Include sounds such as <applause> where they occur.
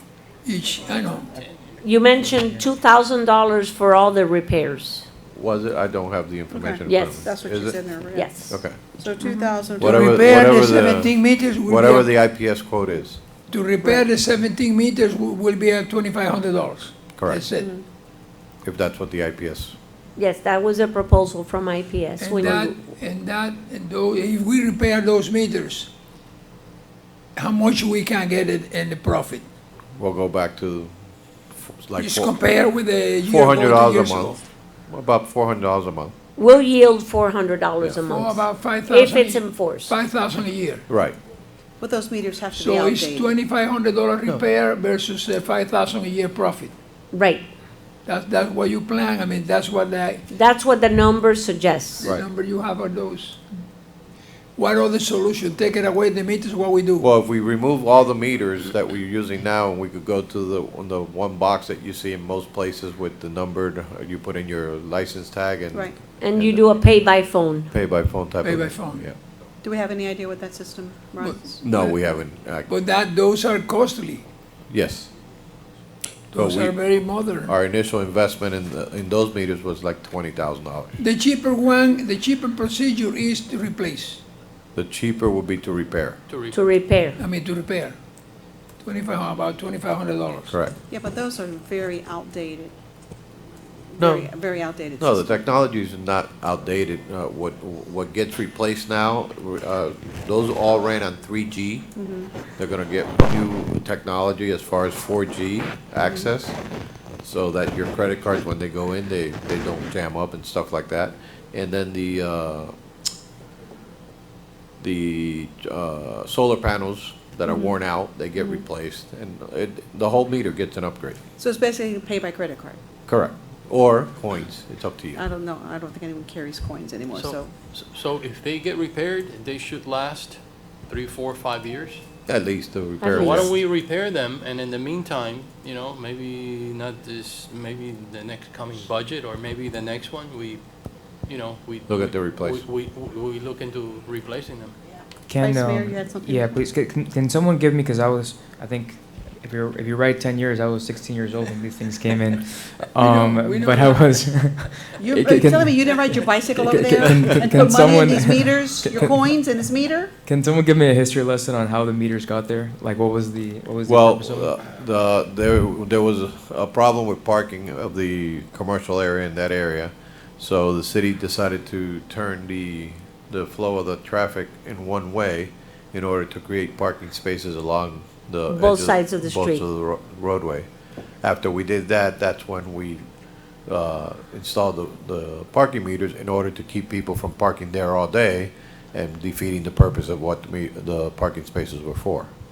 each, I know. You mentioned two thousand dollars for all the repairs. Was it? I don't have the information. in front of Yes. me. That's what Is she's it? in there, yeah. Yes. Okay, So 2,000. Whatever- To repair whatever the the- 17 meters will whatever be, the IPS quote is, a- to repair the 17 meters wi- will be at $2,500. That's correct, it. Mm, if that's what the IPS, Yes, that was a proposal from IPS. when And that, you- and that, and tho- if we repair those meters, how much we can get it in the profit? we'll go back to f- like Just four compare with the year ago, hundred two dollars years a ago. month. About four hundred dollars a month, We'll yield four hundred dollars a Oh, month, about 5,000. if it's a- enforced. 5,000 a year. right, But those meters have to be So it's outdated. $2,500 repair versus uh, 5,000 a year profit. Right, That, that's what you plan, I mean, that's what the, that's what the number suggests. the Right. number you have on those. What other solution, take it away, the meters, what we do? well, if we remove all the meters that we're using now, and we could go to the, on the one box that you see in most places with the numbered, you put in your license tag and. Right. And you do a pay by phone. Pay by phone type of. Pay by phone. Yeah, Do we have any idea what that system runs? no, we haven't, uh, But that, those are costly, yes. But those we- are very modern. Our initial investment in, the- in those meters was like twenty thousand dollars. The cheaper one, the cheaper procedure is to replace, The cheaper would be to repair. to repair. I mean, to repair. Twenty-five, about twenty-five hundred dollars. Correct. Yeah, but those are very outdated. No. Very- Very outdated No, the system. technology is not outdated. Uh, what, what gets replaced now, uh, those all ran on three G. They're gonna get new technology as far as four G access, so that your credit cards, when they go in, they, they don't jam up and stuff like that. And then the, uh, the uh, solar panels that are worn out, they get replaced, and it, the whole meter gets an upgrade. So it's basically pay by credit card. Correct. Or coins, it's up to you. I don't know, I don't think anyone carries coins anymore, so. So if they get repaired, they should last three, four, five years? At least the repair. Yes. Why don't we repair them, and in the meantime, you know, maybe not this, maybe the next coming budget, or maybe the next one, we, you know, we. Look at the we- replace. We, we, we look into replacing them. Vice Can Mayor, um, you had something? yeah, please c- can, can someone give me because I was I think if you're if you're right, ten years I was 16 years old when these things <laughs> came in, <laughs> um, we know but I was. <laughs> You're It are you can- telling me you didn't ride your bicycle over can- there can- can- and can put money in someone- these meters, can- your can- coins in this meter? can someone give me a history lesson on how the meters got there? Like what was the what was the Well, purpose of it? uh, the, there, there was a problem with parking of the commercial area in that area. So the city decided to turn the, the flow of the traffic in one way in order to create parking spaces along the. Both edges- sides of the Both street. of the ro- roadway. After we did that, that's when we, uh, installed the, the parking meters in order to keep people from parking there all day and defeating the purpose of what the, me- the parking spaces were for.